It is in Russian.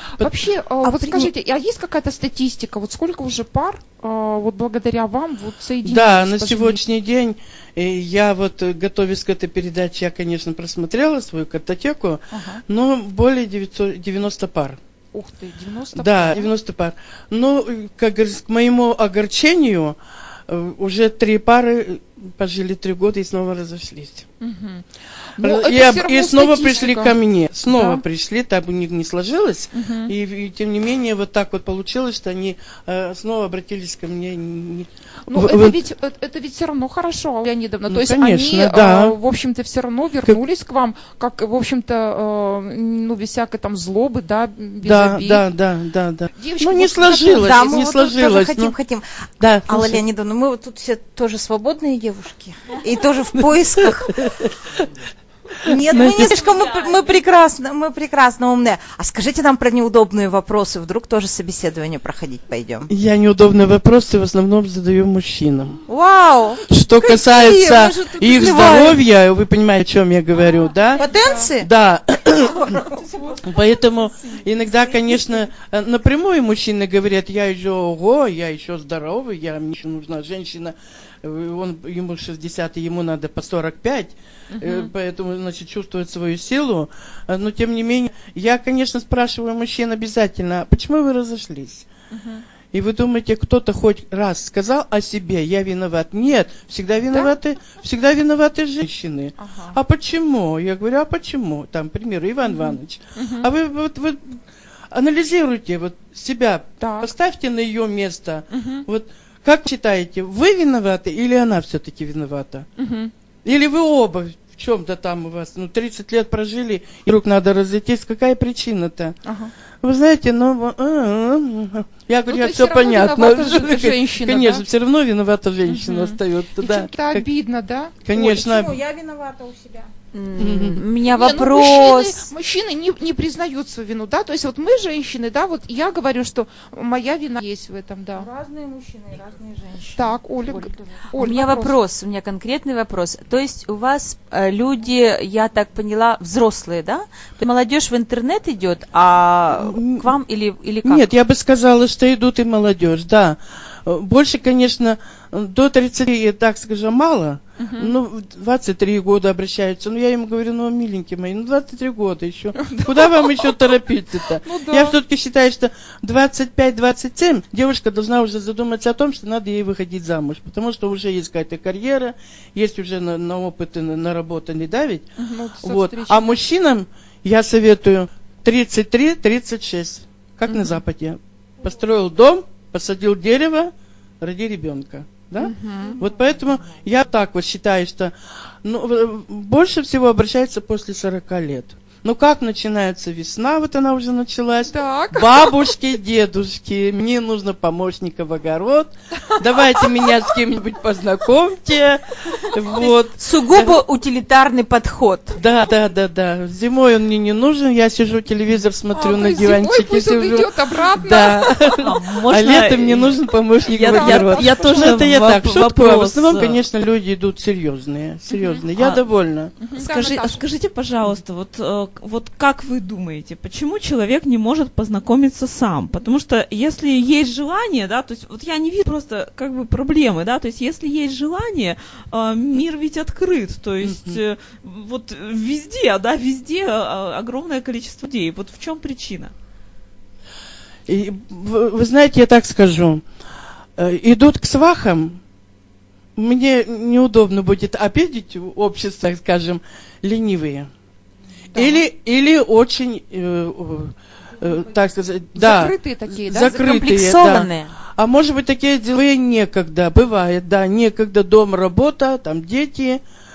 Вообще, а, вот при- скажите, а есть какая-то статистика, вот сколько уже пар, а, вот благодаря вам, вот соединились? Да, на сегодняшний день э, я вот, э, готовясь к этой передаче, я, конечно, просмотрела свою картотеку, Ага. но более 900 90 пар. Ух ты, 90 Да, пар. 90 пар. Но, э, как говорится, к моему огорчению, э, уже три пары пожили три года и снова разошлись. Мгм. Ну, и, всё и равно снова пришли ко мне. Снова Да. пришли, так у них не сложилось. Мгм. И, и тем не менее, вот так вот получилось, что они э, снова обратились ко мне. не- Ну, в- это, в- ведь, это, это ведь все равно хорошо, Алла Леонидовна. Ну, То есть конечно, они, да. э, в общем-то, все равно вернулись к вам, как, в общем-то, э, ну, без всякой там злобы, да, без да, обид. да, да, да, да. Девочки, ну, не вот сложилось, Да, мы не вот тут тоже сложилось. хотим, ну, хотим. да, Алла слушай. Леонидовна, мы вот тут все тоже свободные девушки. И тоже в поисках. Нет, мы не слишком, мы, мы прекрасно, мы прекрасно умные. А скажите нам про неудобные вопросы, вдруг тоже собеседование проходить пойдем. Я неудобные вопросы в основном задаю мужчинам. Вау! Что Какие? касается их здоровья, вы понимаете, о чем я говорю, да? Потенции? Да. Поэтому иногда, конечно, э, напрямую мужчины говорят, я еще, ого, я еще здоровый, я, мне еще нужна женщина, он, ему 60, и ему надо по 45, э, поэтому, значит, чувствует свою силу. Э, Но, тем не менее, я, конечно, спрашиваю мужчин обязательно, «А почему вы разошлись? И вы думаете, кто-то хоть раз сказал о себе, я виноват? Нет, всегда виноваты, всегда виноваты женщины. Ага. А почему? Я говорю, а почему? Там, к примеру, Иван Иванович. Мгм. А вы вот, вот анализируйте вот себя, Так. поставьте на ее место. Мгм. Вот как считаете, вы виноваты или она все-таки виновата? Мгм. Или вы оба в чем-то там у вас, ну, 30 лет прожили, и вдруг надо разойтись. Какая причина-то? Ага. Вы знаете, ну, э, э, я говорю, Ну, я все понятно. женщина, Конечно, да? все равно виновата женщина Мгм. остается, да. Это обидно, да? Конечно. я виновата у себя? У меня Не, ну, вопрос. мужчины, мужчины не, не признают свою вину, да? То есть вот мы, женщины, да, вот я говорю, что моя вина есть в этом, да. Разные мужчины и разные женщины. Так, Оля, у Оль, меня вопрос. у меня конкретный вопрос. То есть у вас э, люди, я так поняла, взрослые, да? Молодежь в интернет идет, а к вам или, или как? Нет, я бы сказала, что идут и молодежь, да. Э, Больше, конечно, до 30, я так скажем, мало. Ну, в 23 года обращаются. Ну, я ему говорю, ну, миленький мои, ну, 23 года еще. Куда вам еще торопиться-то? Ну. Я все-таки считаю, что 25-27 девушка должна уже задуматься о том, что надо ей выходить замуж. Потому что уже есть какая-то карьера, есть уже на, на опыты на- наработанный, да, ведь? Ну, Вот. А мужчинам я советую 33-36, как на. Западе. Построил дом, посадил дерево, роди ребенка. Да? Мгм. Вот поэтому я так вот считаю, что ну, больше всего обращается после 40 лет. Ну как начинается весна, вот она уже началась. Так. Бабушки, дедушки, мне нужно помощника в огород. Давайте меня с кем-нибудь познакомьте. Вот. Сугубо утилитарный подход. Да, да, да, да. Зимой он мне не нужен, я сижу, телевизор смотрю А, на есть зимой диванчике пусть он сижу. идет обратно. Да. А А можно летом мне нужен помощник я- в я- огород. я тоже Ну, это я так, в шутку, а в основном, конечно, люди идут серьезные, серьезные. Я А, довольна. Скажи, Наташа. скажите, пожалуйста, вот, э, вот как вы думаете, почему человек не может познакомиться сам? Потому что если есть желание, да, то есть вот я не вижу просто как бы проблемы, да, то есть если есть желание, э, мир ведь открыт, то есть э, вот везде, да, везде э, огромное количество людей. Вот в чем причина? И вы, вы знаете, я так скажу. Э, Идут к свахам, мне неудобно будет обидеть общество, скажем, ленивые. Да. Или, или очень, э, э, так сказать, да, Закрытые такие, да? закрытые, да. Комплексованные. А может быть, такие деловые некогда. Бывает, да, некогда дом, работа, там дети.